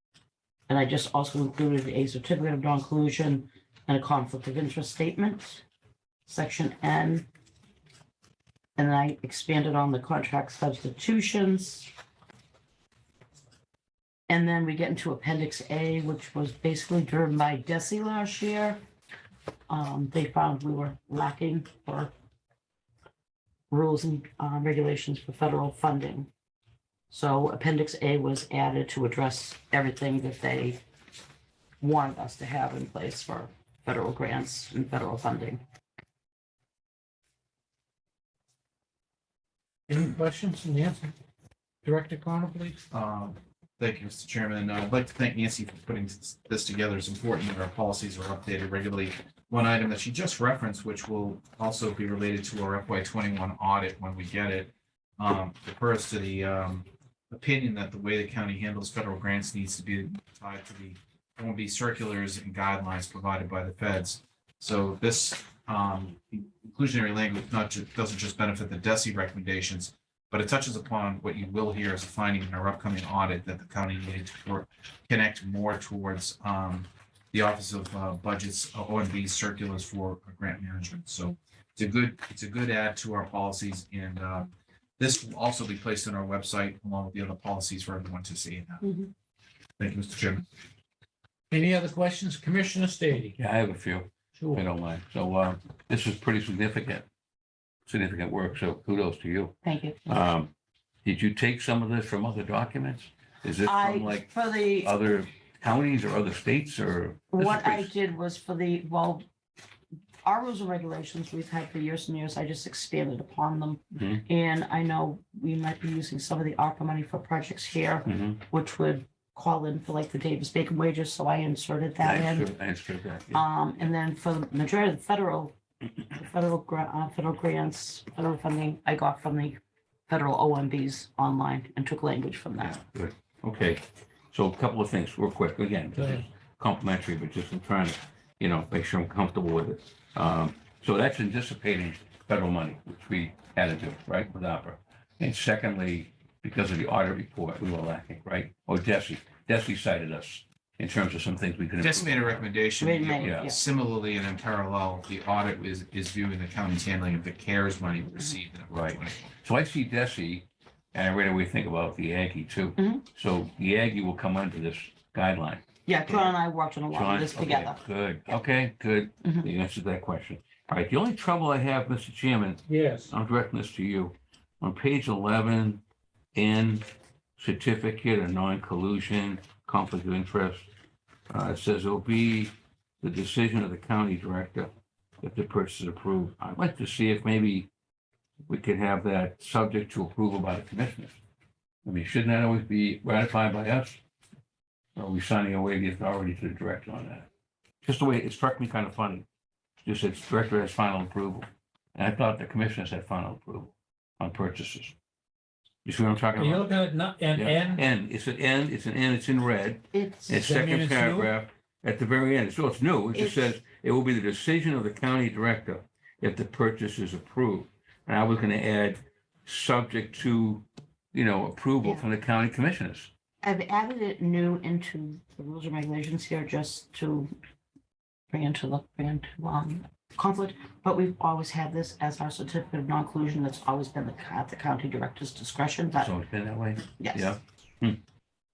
And I just also included a certificate of non-collusion and a conflict of interest statement, section N. And I expanded on the contract substitutions. And then we get into Appendix A, which was basically driven by Desi last year. Um, they found we were lacking for rules and uh, regulations for federal funding. So Appendix A was added to address everything that they wanted us to have in place for federal grants and federal funding. Any questions from Nancy? Director Connor, please. Um, Thank you, Mr. Chairman. Uh, I'd like to thank Nancy for putting this- this together. It's important that our policies are updated regularly. One item that she just referenced, which will also be related to our FY twenty-one audit when we get it, um, refers to the um, opinion that the way the county handles federal grants needs to be tied to the OMB circulars and guidelines provided by the feds. So this um, inclusionary language not ju- doesn't just benefit the DESI recommendations, but it touches upon what you will hear as a finding in our upcoming audit that the county needed to cor- connect more towards um, the Office of uh, Budgets, O and B circulars for uh, grant management. So it's a good, it's a good add to our policies and uh, this will also be placed on our website along with the other policies for everyone to see. Mhm. Thank you, Mr. Chairman. Any other questions? Commissioner Stady. Yeah, I have a few, if I Sure. don't mind. So um, this is pretty significant, significant work, so kudos to you. Thank you. Um, Did you take some of this from other documents? Is this from I, like for the, other counties or other states or? this is what I pretty- did was for the, well, our rules and regulations we've had for years and years, I just expanded upon them. Mhm. And I know we might be using some of the ARPA money for projects here. Mhm. which would call in for like the Davis Bacon wages, so I inserted that I in. answered- I answered that, yeah. Um, and then for the majority of the federal, the federal grant, uh, federal grants, federal funding, I got from the federal OMBs online and took language from Yeah, that. Good, okay. So a couple of things real quick, again, Go ahead. complimentary, but just I'm trying to, you know, make sure I'm comfortable with it. Um, so that's anticipating federal money, which we had to do, right, with opera. And secondly, because of the audit report, we were lacking, right? Oh, Desi, Desi cited us in terms of some things we could. Just improve. made a recommendation. Wait a minute, yeah. yeah. Similarly and in parallel, the audit is, is viewing the county's handling of the CARES money received. in FY Right. 20. So I see Desi, and I right away think about the Aggie too. Mm-hmm. Mhm. So the Aggie will come under this guideline. Yeah, John and I worked on a lot John, of this okay, together. Good, okay, good. Mhm. You answered that question. All right, the only trouble I have, Mr. Chairman, Yes. I'm directing this to you. On page eleven, in certificate of non-collusion, conflict of interest, uh, it says it'll be the decision of the county director if the purchase is approved. I'd like to see if maybe we could have that subject to approval by the commissioners. I mean, shouldn't that always be ratified by us? Or Are we signing away the authority to the director on that? Just the way, it struck me kind of funny. Just said director has final approval. And I thought the commissioners had final approval on purchases. You see what I'm talking You're about? looking at not, and, Yeah. and, N, it's an N, it's an N, it's in red. It's, It's Does that mean second it's new? paragraph, at the very end, so it's new, it just It's- says, it will be the decision of the county director if the purchase is approved. And I was gonna add, subject to, you know, approval Yeah. from the county commissioners. I've added it new into the rules and regulations here just to bring into the, bring into, um, conflict. But we've always had this as our certificate of non-collusion. That's always been the, co- at the county director's discretion, Uh, but So it's been that way, yes. yeah. Hmm.